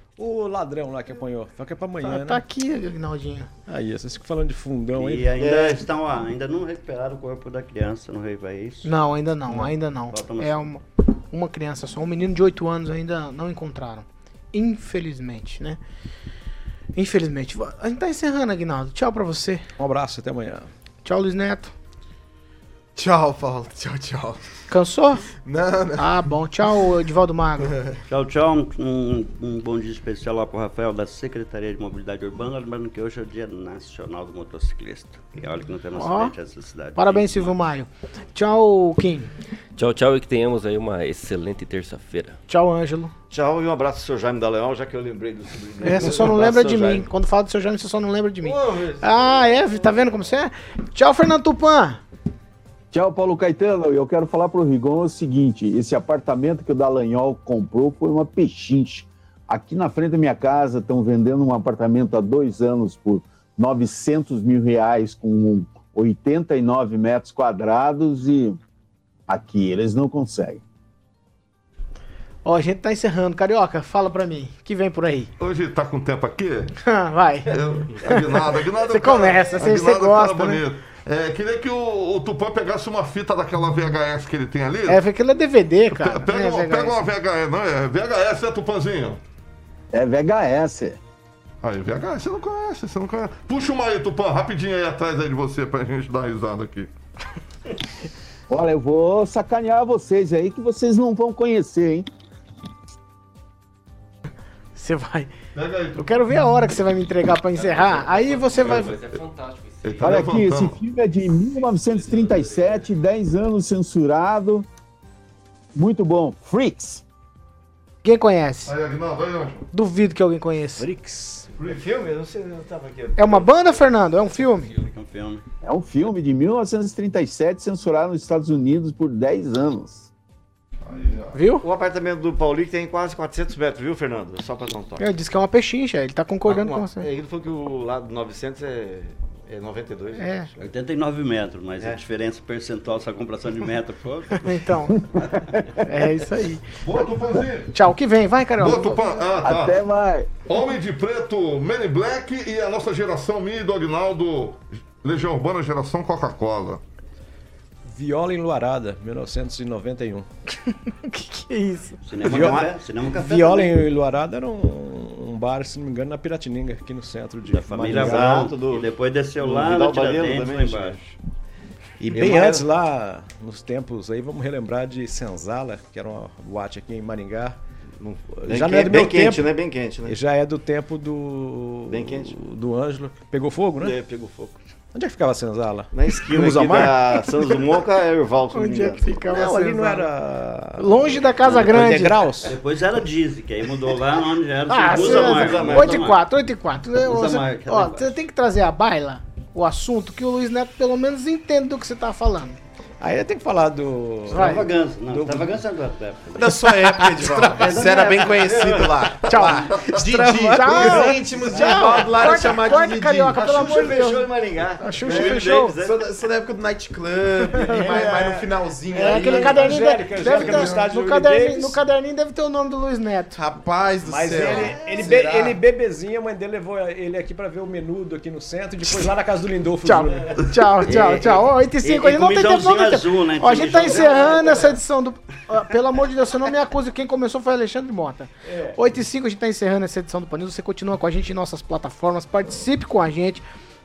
O ladrão lá que apanhou. Só que é pra amanhã, Tá, né? tá aqui, Aguinaldinho. Aí, vocês ficam falando de fundão aí. E ainda É. estão, ah, ainda não recuperaram o corpo da criança, não é isso? Não, ainda não, ainda não. Falta uma- É uma, uma criança só. Um menino de 8 anos ainda não encontraram. Infelizmente, né? Infelizmente. A gente tá encerrando, Aguinaldo. Tchau pra você. Um abraço, até amanhã. Tchau, Luiz Neto. Tchau, Paulo. Tchau, tchau. Cansou? Não, não. Ah, bom. Tchau, Edivaldo Magro. Tchau, tchau. Um, um- um bom dia especial lá pro Rafael da Secretaria de Mobilidade Urbana, lembrando que hoje é o Dia Nacional do Motociclista. E olha que não temos acidente nessa cidade. Parabéns, Silvio Maio. Tchau, Kim. Tchau, tchau e que tenhamos aí uma excelente terça-feira. Tchau, Ângelo. Tchau e um abraço ao seu Jaime da Leão, já que eu lembrei do sobrinho. É, você só não Um lembra de mim. Jaime. Quando fala do seu Jaime, você só não lembra de mim. Pô, Ah, é? Tá vendo como você é? Tchau, Fernando Tupan. Tchau, Paulo Caetano. Eu quero falar pro Rigon o seguinte: esse apartamento que o Dallagnol comprou foi uma pechincha. Aqui na frente da minha casa estão vendendo um apartamento há dois anos por 900 mil reais com 89 metros quadrados e aqui eles não conseguem. Ó, a gente tá encerrando. Carioca, fala pra mim. O que vem por aí? Hoje tá com tempo aqui? Vai. Eu, Aguinaldo, Aguinaldo Você é um cara- começa, você- você Aguinaldo é um cara gosta, né? bonito. É, queria que o, o Tupã pegasse uma fita daquela VHS que ele tem ali. É, aquilo é DVD, cara. Pega, não é uma, VHS. pega uma VHS, não é? VHS, né, Tupanzinho? É VHS. Aí, VHS, você não conhece, você não conhece. Puxa uma aí, Tupã, rapidinho aí atrás aí de você pra gente dar risada aqui. Olha, eu vou sacanear vocês aí que vocês não vão conhecer, hein? Você vai. Pega aí, Eu quero ver a hora que você vai me entregar pra encerrar. Aí você vai. é fantástico tá Olha aqui, esse filme é de 1937, 10 anos censurado. Muito bom. Freaks. Quem conhece? Aí, Aguinaldo, aí, Ângelo. Duvido que alguém conheça. Frix. É filme? Eu não sei, eu tava aqui. É uma banda, Fernando? É um filme? É um filme. É um filme de 1937, censurado nos Estados Unidos por 10 anos. Viu? O apartamento do Paulinho tem quase 400 metros, viu, Fernando? Só pra dar um toque. Eu disse que é uma pechincha. Ele tá concordando Ah, com uma- você. É, ele falou que o lado 900 é, é 92. É. acho. 89 metros, mas É. a diferença percentual dessa compração de metro foi. Então. É isso aí. Boa, Tupanzinho. Tchau. O que vem? Vai, Boa, Carol. Tupã. Ah, tá. Até mais. Homem de Preto, Men in Black e a nossa geração Mi do Aguinaldo, Legião Urbana, geração Coca-Cola. Viola Enluarada, 1991. O que, que é isso? Cinema Viola- Café. Cinema Café. Viola também. Enluarada era um, um bar, se não me engano, na Piratininga, aqui no centro de Da família Maringá. Brown. Exato, do- E depois desceu do lá Vidal no Tiradentes, também, lá embaixo. E Eu bem mais- antes lá, nos tempos aí, vamos relembrar de Senzala, que era uma boate aqui em Maringá. Bem já não é do bem meu quente, tempo. né? Bem quente, né? Já é do tempo do. Bem quente. Do Ângelo. Pegou fogo, né? É, pegou fogo. Onde é que ficava a Senzala? Na esquina aqui da Santos Dumont a Erval, não Onde é que ficava Não, ali essa- não era. Longe da Casa Grande. Degraus? Depois era Dizzy, que aí mudou lá onde era Ah, Usa Marca. 8 e 4, 8 e 4. Você- tem que trazer à baila o assunto que o Luiz Neto pelo menos entende do que você tá falando. Aí tem que falar do. Extravagância. Não, do... extravagância é da época. Da sua época, Edivaldo. Você era bem conhecido lá. Tchau. Lá. Didi. Os íntimos de Edivaldo lá eram chamados de Didi. Carioca, pelo amor de Deus. fechou em Maringá. A Xuxa fechou. Sou da, da época do nightclub, é, mais, mais no finalzinho. É, ali. aquele caderninho. Deve, no do caderninho no caderninho deve ter o nome do Luiz Neto. Rapaz do Mas céu. ele, ele, ele bebezinho, a mãe dele levou ele aqui pra ver o menudo aqui no centro e depois lá na casa do Lindolfo Tchau, tchau, tchau, tchau. Ó, 8 e 5 e- aí, não tem tempo, não tem. Azul, né? Ó, a gente tá encerrando essa edição do. Pelo amor de Deus, você não me acuse. Quem começou foi Alexandre Mota. 8 e 5 a gente tá encerrando essa edição do Panil. Você continua com a gente em nossas plataformas, participe com a gente.